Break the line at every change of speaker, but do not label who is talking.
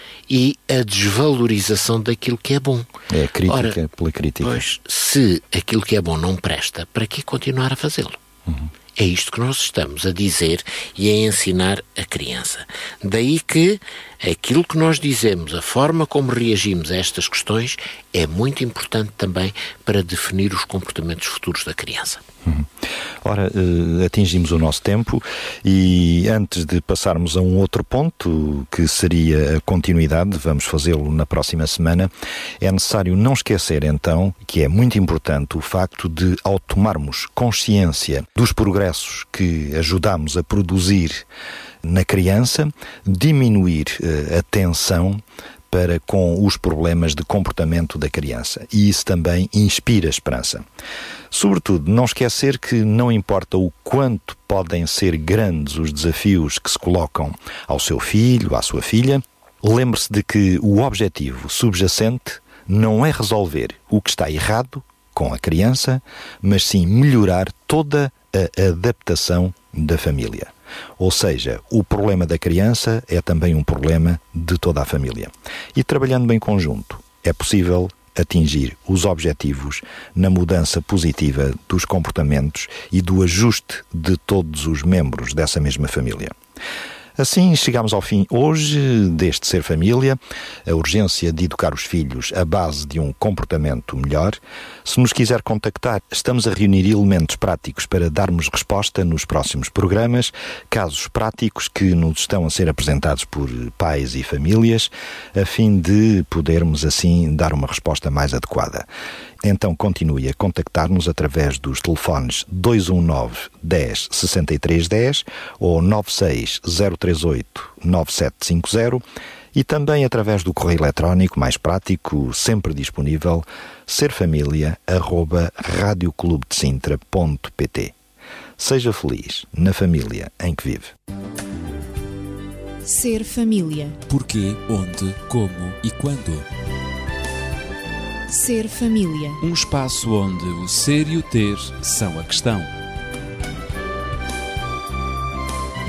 e a desvalorização daquilo que é bom.
É a crítica Ora, pela crítica.
Pois, se aquilo que é bom não presta, para que continuar a fazê-lo? Uhum. É isto que nós estamos a dizer e a ensinar a criança. Daí que aquilo que nós dizemos, a forma como reagimos a estas questões, é muito importante também para definir os comportamentos futuros da criança.
Uhum. Ora, uh, atingimos o nosso tempo e antes de passarmos a um outro ponto, que seria a continuidade, vamos fazê-lo na próxima semana, é necessário não esquecer então que é muito importante o facto de, ao tomarmos consciência dos progressos que ajudamos a produzir na criança, diminuir uh, a tensão para com os problemas de comportamento da criança. E isso também inspira esperança. Sobretudo, não esquecer que não importa o quanto podem ser grandes os desafios que se colocam ao seu filho, à sua filha, lembre-se de que o objetivo subjacente não é resolver o que está errado, com a criança, mas sim melhorar toda a adaptação da família. Ou seja, o problema da criança é também um problema de toda a família. E trabalhando em conjunto, é possível atingir os objetivos na mudança positiva dos comportamentos e do ajuste de todos os membros dessa mesma família. Assim, chegamos ao fim hoje deste Ser Família, a urgência de educar os filhos à base de um comportamento melhor. Se nos quiser contactar, estamos a reunir elementos práticos para darmos resposta nos próximos programas, casos práticos que nos estão a ser apresentados por pais e famílias, a fim de podermos assim dar uma resposta mais adequada. Então continue a contactar-nos através dos telefones 219 10 63 10 ou 96 038 9750 e também através do correio eletrónico mais prático, sempre disponível, serfamilia@radioclubedesintra.pt. Seja feliz na família em que vive.
Ser família.
Porquê, onde, como e quando.
Ser família.
Um espaço onde o ser e o ter são a questão.